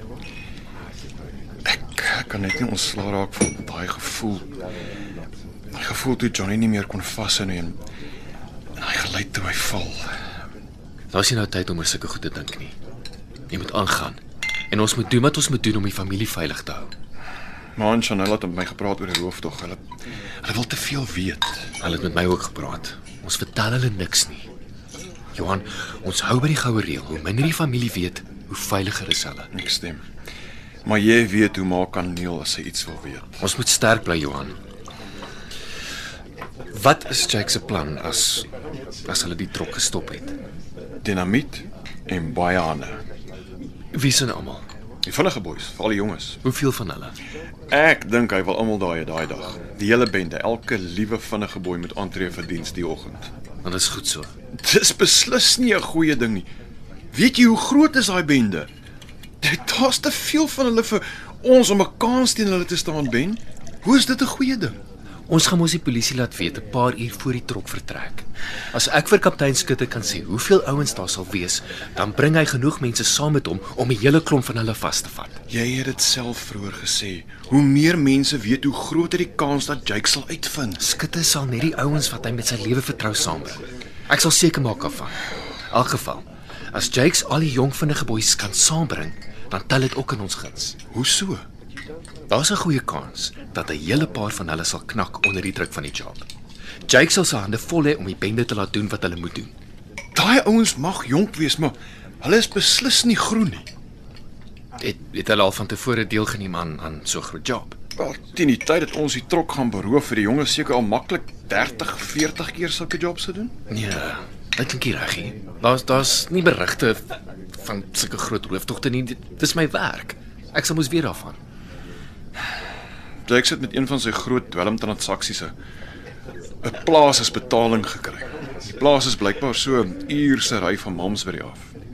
ek, ek kan net nie ontslaa raak van daai gevoel. Daai gevoel toe Johnny nie meer kon vashou nie en en hy gelei toe hy val. Daar's nie nou tyd om oor sulke goed te dink nie. Jy moet aangaan. En ons moet doen wat ons moet doen om die familie veilig te hou. Ma en Chanel het met my gepraat oor die rooftog. Hulle hulle wil te veel weet. Hulle het met my ook gepraat. Ons vertel hulle niks nie. Johan, ons hou by die goue reël. Hoe minder die familie weet, hoe veiliger is hulle. Ek stem. Maar jy weet hoe ma kan neel as sy iets wil weet. Ons moet sterk bly, Johan. Wat is Jake se plan as as hulle die trok gestop het? Dinamiet en baie ander. Wie se almal? Die vinnige boeis, veral die jonges. Hoeveel van hulle? Ek dink hy wil almal daai daai dag. Die hele bende, elke liewe vinnige boei moet aantree vir diens die oggend. Dan is goed so. Dis beslis nie 'n goeie ding nie. Weet jy hoe groot is daai bende? Daar's te veel van hulle vir ons om 'n kans teen hulle te staan, Ben. Hoe is dit 'n goeie ding? Ons gaan mos die polisie laat weet 'n paar uur voor die trok vertrek. As ek vir kaptein Skutte kan sê hoeveel ouens daar sal wees, dan bring hy genoeg mense saam met hom om 'n hele klomp van hulle vas te vat. Jy het dit self vroeër gesê. Hoe meer mense weet, hoe groter die kans dat Jake sal uitvind. Skutte sal net die ouens wat hy met sy lewe vertrou saambring. Ek sal seker maak daarvan. In elk geval, as Jakes al die jong vinnige boeis kan saambring, dan tel dit ook in ons guns. Hoe so? Daar's 'n goeie kans dat 'n hele paar van hulle sal knak onder die druk van die job. Jake sal sy hande vol hê om die bende te laat doen wat hulle moet doen. Daai ouens mag jonk wees, maar hulle is beslis nie groen nie. Het het hulle al van tevore deelgeneem aan aan so groot job. Wel, teen die tyd dat ons die trok gaan beroof vir die jonges seker al maklik 30, 40 keer sulke jobs gedoen. Nee, dit klink nie reg nie. Daar's daar's nie berigte van sulke groot rooftogte nie. Dit dis my werk. Ek sal mos weer daarvan. Jake het met een van sy groot dwelmtransaksies 'n 'n plaas as betaling gekry. Die plaas is blykbaar so 'n uur se ry van Mamsbury af.